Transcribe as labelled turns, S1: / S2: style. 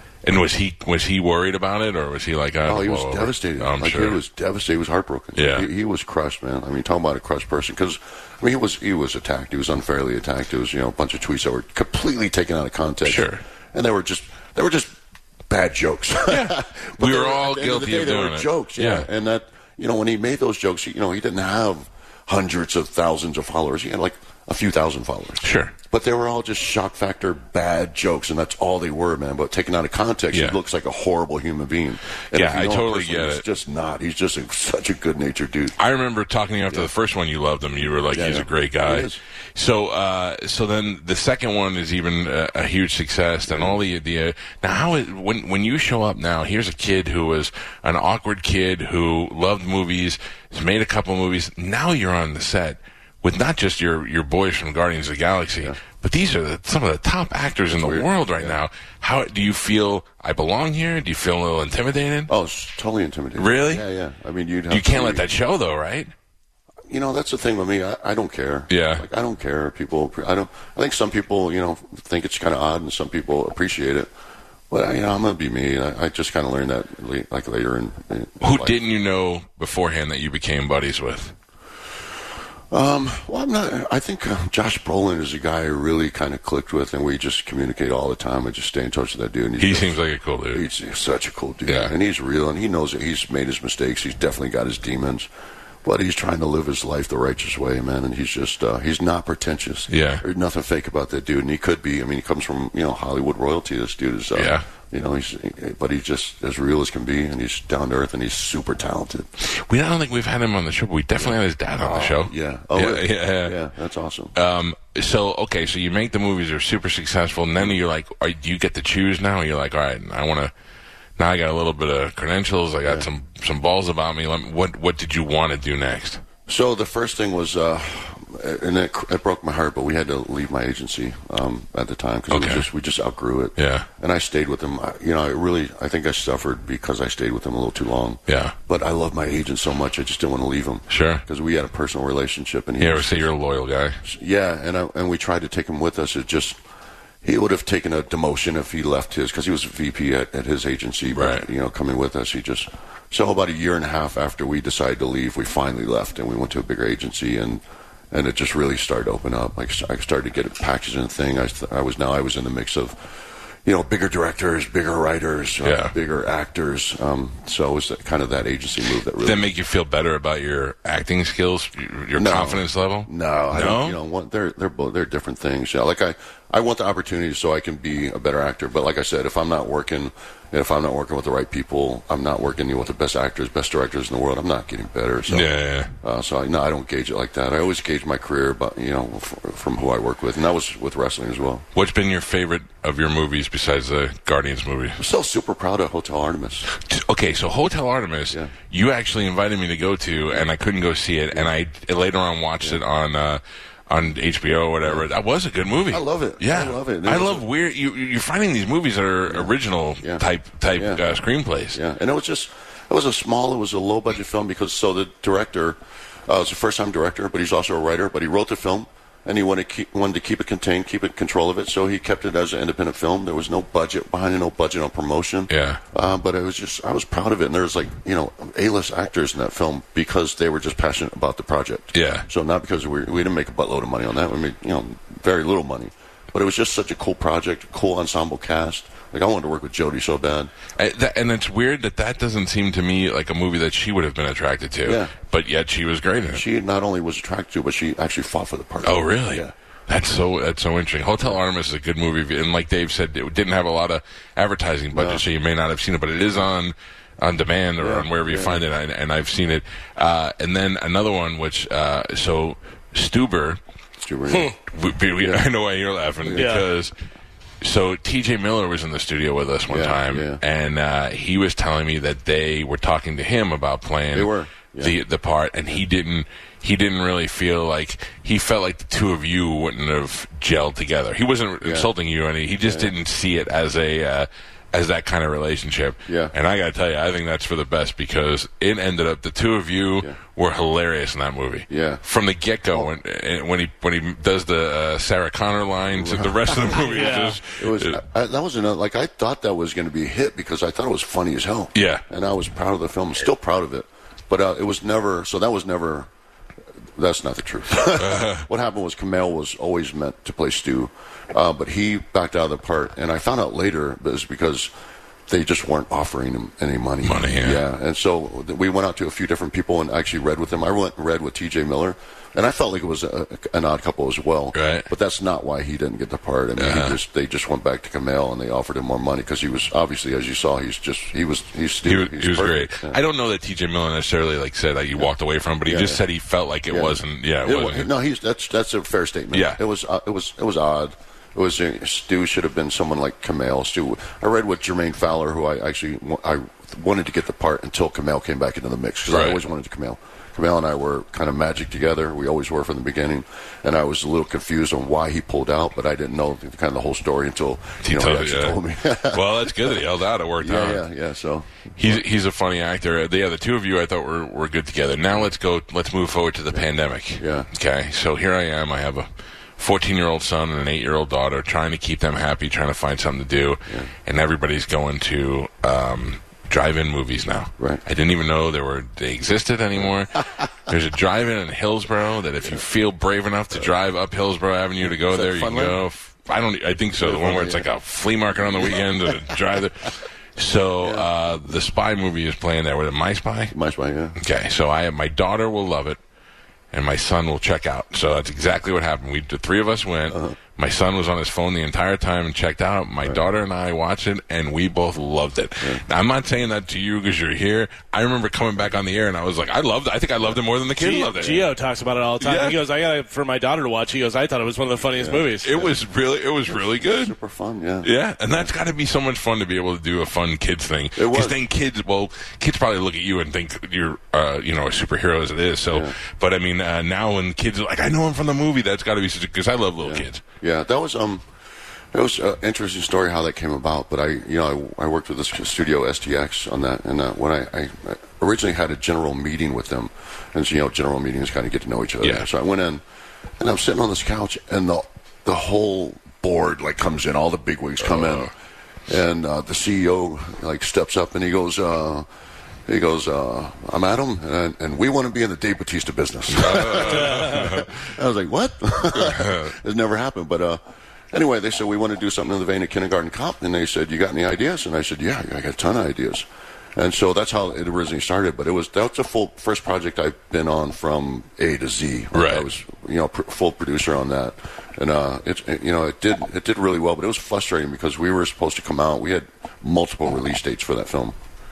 S1: And was he was he worried about it, or was he like, I
S2: Oh, he
S1: blow
S2: was
S1: over?
S2: devastated.
S1: I'm
S2: like,
S1: sure
S2: He was devastated. He was heartbroken.
S1: Yeah.
S2: He, he was crushed, man. I mean, talking about a crushed person. Because, I mean, he was, he was attacked. He was unfairly attacked. It was, you know, a bunch of tweets that were completely taken out of context.
S1: Sure.
S2: And they were just, they were just bad jokes. But
S1: We
S2: they
S1: were all
S2: at the end the
S1: guilty
S2: day,
S1: of
S2: they
S1: doing
S2: were
S1: it.
S2: jokes. Yeah.
S1: Yeah.
S2: And that, you know, when he made those jokes, he, you know, he didn't have hundreds of thousands of followers. He had like a few thousand followers.
S1: Sure.
S2: But they were all just shock factor bad jokes, and that's all they were, man. But taken out of context,
S1: Yeah.
S2: he looks like a horrible human being. And
S1: Yeah,
S2: if you
S1: I
S2: know him
S1: totally
S2: personally,
S1: get
S2: he's
S1: it.
S2: just not. He's just a, such a good natured dude.
S1: I remember talking to you after the first one. You loved him. You were like,
S2: Yeah,
S1: he's
S2: yeah.
S1: a great guy.
S2: He is.
S1: So, uh, so then the second one is even a, a huge success. And all the the uh, now how is when when you show up now? Here's a kid who was an awkward kid who loved movies, has made a couple movies. Now you're on the set with not just your your boys from Guardians of the Galaxy, but these are the, some of the top actors in the world right now. How do you feel? I belong here. Do you feel a little intimidated?
S2: Oh, it's totally intimidating.
S1: Really?
S2: Yeah, yeah. I mean, you'd have
S1: you can't
S2: to-
S1: let that show though, right?
S2: you know that's the thing with me i, I don't care
S1: Yeah.
S2: like i don't care people i don't i think some people you know think it's kind of odd and some people appreciate it but I, you know i'm gonna be me i, I just kind of learned that la- like later in, in
S1: Who
S2: life.
S1: didn't you know beforehand that you became buddies with?
S2: Um, well i'm not i think uh, josh brolin is a guy i really kind of clicked with and we just communicate all the time i just stay in touch with that dude and he's
S1: He
S2: just-
S1: seems like a cool dude.
S2: He's, he's such a cool dude,
S1: Yeah.
S2: and he's real, and he knows that he's made his mistakes. He's definitely got his demons, but he's trying to live his life the righteous way, man. And he's just uh, he's not pretentious.
S1: Yeah.
S2: there's nothing fake about that dude, and he could be. I mean, he comes from you know Hollywood royalty. This dude is, uh,
S1: Yeah.
S2: you know, he's but he's just as real as can be, and he's down to earth, and he's super talented.
S1: We I don't think we've had him on the show, but we definitely had his dad on the show.
S2: Yeah, oh
S1: yeah,
S2: really?
S1: yeah, yeah.
S2: yeah. That's awesome.
S1: Um, so okay, so you make the movies are super successful, and then you're like, are, you get to choose now. You're like, all right, I want to. Now I got a little bit of credentials. I got some some balls about me. Let me what what did you want to do next?
S2: So the first thing was, uh, and it, it broke my heart, but we had to leave my agency um, at the time because
S1: Okay.
S2: just, we just outgrew it.
S1: Yeah.
S2: And I stayed with them. I, you know, I really, I think I suffered because I stayed with them a little too long.
S1: Yeah.
S2: But I love my agent so much, I just didn't want to leave him.
S1: Sure.
S2: Because we had a personal relationship, and he
S1: You ever
S2: was-
S1: say you're a loyal guy?
S2: yeah, and I, and we tried to take him with us. It just he would have taken a demotion if he left his because he was VP at, at his agency. But,
S1: Right.
S2: You know, coming with us, he just so about a year and a half after we decided to leave, we finally left and we went to a bigger agency and and it just really started to open up. Like I started to get packages and thing. I th- I was now I was in the mix of. You know, bigger directors, bigger writers, uh,
S1: Yeah.
S2: bigger actors. Um, so it was that, kind of that agency move that
S1: Does
S2: really
S1: that make you feel better about your acting skills, your, your
S2: No.
S1: confidence level?
S2: No, I
S1: no.
S2: don't, you know, want, they're they're both they're different things. Yeah, like I I want the opportunity so I can be a better actor. But like I said, if I'm not working, if I'm not working with the right people, I'm not working with the best actors, best directors in the world. I'm not getting better. So.
S1: Yeah, yeah, yeah.
S2: Uh, so I, no, I don't gauge it like that. I always gauge my career, but you know, f- from who I work with, and that was with wrestling as well.
S1: What's been your favorite of your movies besides the Guardians movie?
S2: I'm still super proud of Hotel Artemis.
S1: Okay, so Hotel Artemis,
S2: Yeah.
S1: you actually invited me to go to, and I couldn't go see it, and I later on watched it on. Uh, on HBO or whatever, that was a good movie.
S2: I love it.
S1: Yeah,
S2: I love it.
S1: I
S2: It was
S1: love
S2: a-
S1: weird. You, you- you're finding these movies that are original
S2: Yeah.
S1: type type
S2: Yeah.
S1: uh, screenplays.
S2: Yeah, and it was just it was a small, it was a low budget film because so the director uh, was a first time director, but he's also a writer. But he wrote the film, and he wanted to keep, wanted to keep it contained, keep it control of it. So he kept it as an independent film. There was no budget behind it, no budget on promotion.
S1: Yeah.
S2: Uh, but it was just I was proud of it, and there was like you know A-list actors in that film because they were just passionate about the project.
S1: Yeah.
S2: So not because we we didn't make a buttload of money on that. We made you know very little money, but it was just such a cool project, a cool ensemble cast. Like I wanted to work with Jodie so bad.
S1: And, Uh, that, and it's weird that that doesn't seem to me like a movie that she would have been attracted to.
S2: Yeah.
S1: But yet she was great in it.
S2: She not only was attracted to, it, but she actually fought for the part.
S1: oh, really?
S2: Yeah.
S1: That's so that's so interesting. Hotel Artemis is a good movie, if you- and like Dave said, it didn't have a lot of advertising budget, so you may not have seen it, but it is on on demand or on wherever you find it, and, and I've seen it. Uh, and then another one, which uh, so Stuber,
S2: Stuber, yeah.
S1: we, we- we- I know why you're laughing because so TJ Miller was in the studio with us one
S2: Yeah,
S1: time,
S2: yeah.
S1: and uh, he was telling me that they were talking to him about playing
S2: They were, yeah.
S1: the the part, and he didn't he didn't really feel like he felt like the two of you wouldn't have gelled together. He wasn't insulting you, and he just didn't see it as a. Uh, as that kind of relationship,
S2: Yeah.
S1: and I gotta tell you, I think that's for the best because it ended up the two of you
S2: Yeah.
S1: were hilarious in that movie
S2: Yeah.
S1: from the get go
S2: Oh.
S1: when eh, when he when he does the uh, Sarah Connor line to the rest of the movie.
S3: Yeah.
S1: is just,
S2: It was I, that was another like I thought that was going to be a hit because I thought it was funny as hell.
S1: Yeah.
S2: and I was proud of the film. Still proud of it, but uh, it was never. So that was never. That's not the truth.
S1: Uh-huh.
S2: what happened was Kamel was always meant to play Stu, uh, but he backed out of the part, and I found out later it was because they just weren't offering him any money.
S1: Money, yeah.
S2: and so th- we went out to a few different people and actually read with them. I went and read with T.J. Miller, and I felt like it was a, an odd couple as well.
S1: Right.
S2: But that's not why he didn't get the part. I mean,
S1: Uh-huh.
S2: he just they just went back to Kamel and they offered him more money because he was obviously, as you saw, he's just he was he's
S1: he
S2: stupid.
S1: was,
S2: he's
S1: he was great.
S2: perfect. Yeah.
S1: I don't know that T.J. Miller necessarily like said that you walked away from, but he
S2: Yeah,
S1: just
S2: yeah.
S1: said he felt like it
S2: Yeah.
S1: wasn't. Yeah, it,
S2: It wa-
S1: wasn't.
S2: no, he's that's that's a fair statement.
S1: Yeah.
S2: it was uh, it was it was odd. It was uh, Stu should have been someone like Kamel. Stu, I read with Jermaine Fowler, who I actually wa- I wanted to get the part until Kamel came back into the mix because
S1: Right.
S2: I always wanted Kamel. Kamel and I were kind of magic together. We always were from the beginning, and I was a little confused on why he pulled out, but I didn't know the, kind of the whole story until
S1: He
S2: you know,
S1: told-
S2: he actually
S1: yeah.
S2: told me.
S1: well, that's good that he held out. It worked out.
S2: yeah, yeah, yeah. So
S1: He's he's a funny actor. The other two of you, I thought were were good together. Now let's go. Let's move forward to the pandemic.
S2: Yeah.
S1: Okay. So here I am. I have a 14 year old son and an 8 year old daughter, trying to keep them happy, trying to find something to do, and everybody's going to. Um, Drive-in movies now.
S2: Right.
S1: I didn't even know they were they existed anymore. There's a drive-in in Hillsborough that if you feel brave enough to drive up Hillsborough Avenue to go
S2: that
S1: there, you can
S2: Funland?
S1: go. F- I don't. e, I think so. The one where it's like a flea market on the weekend and a drive there. So uh, the spy movie is playing there. Was it My Spy?
S2: might as well, yeah.
S1: Okay. So I my daughter will love it, and my son will check out. So that's exactly what happened. We the three of us went. My son was on his phone the entire time and checked out. My daughter and I watched it, and we both loved it. Now, I'm not saying that to you because you're here. I remember coming back on the air and I was like, I loved. it. I think I loved it more than the kid
S3: Geo,
S1: loved it.
S3: Geo talks about it all the time.
S1: Yeah.
S3: He goes, "I got it for my daughter to watch." He goes, "I thought it was one of the funniest movies."
S1: It was really, it was really good.
S2: Super fun, yeah.
S1: Yeah, and that's got to be so much fun to be able to do a fun kids thing.
S2: It was.
S1: Because then kids, well, kids probably look at you and think you're, uh, you know, a superhero as it is. So, but I mean, uh, now when kids are like, I know him from the movie, that's got to be such because I love little kids.
S2: Yeah, that was um, that was an interesting story how that came about. But I, you know, I, I worked with this studio STX on that, and uh, when I, I I originally had a general meeting with them, and so, you know, general meetings kind of get to know each other.
S1: Yeah.
S2: So I went in, and I'm sitting on this couch, and the the whole board like comes in, all the bigwigs come in, and uh, the CEO like steps up and he goes. Uh, he goes, uh, I'm Adam, and, and we want to be in the Dave Batista business. I was like, what? it never happened. But uh, anyway, they said, we want to do something in the vein of Kindergarten Cop. And they said, you got any ideas? And I said, yeah, I got a ton of ideas. And so that's how it originally started. But it was that's the full first project I've been on from A to Z. Like, I
S1: Right.
S2: was you know pr- full producer on that, and uh, it's it, you know it did it did really well. But it was frustrating because we were supposed to come out. We had multiple release dates for that film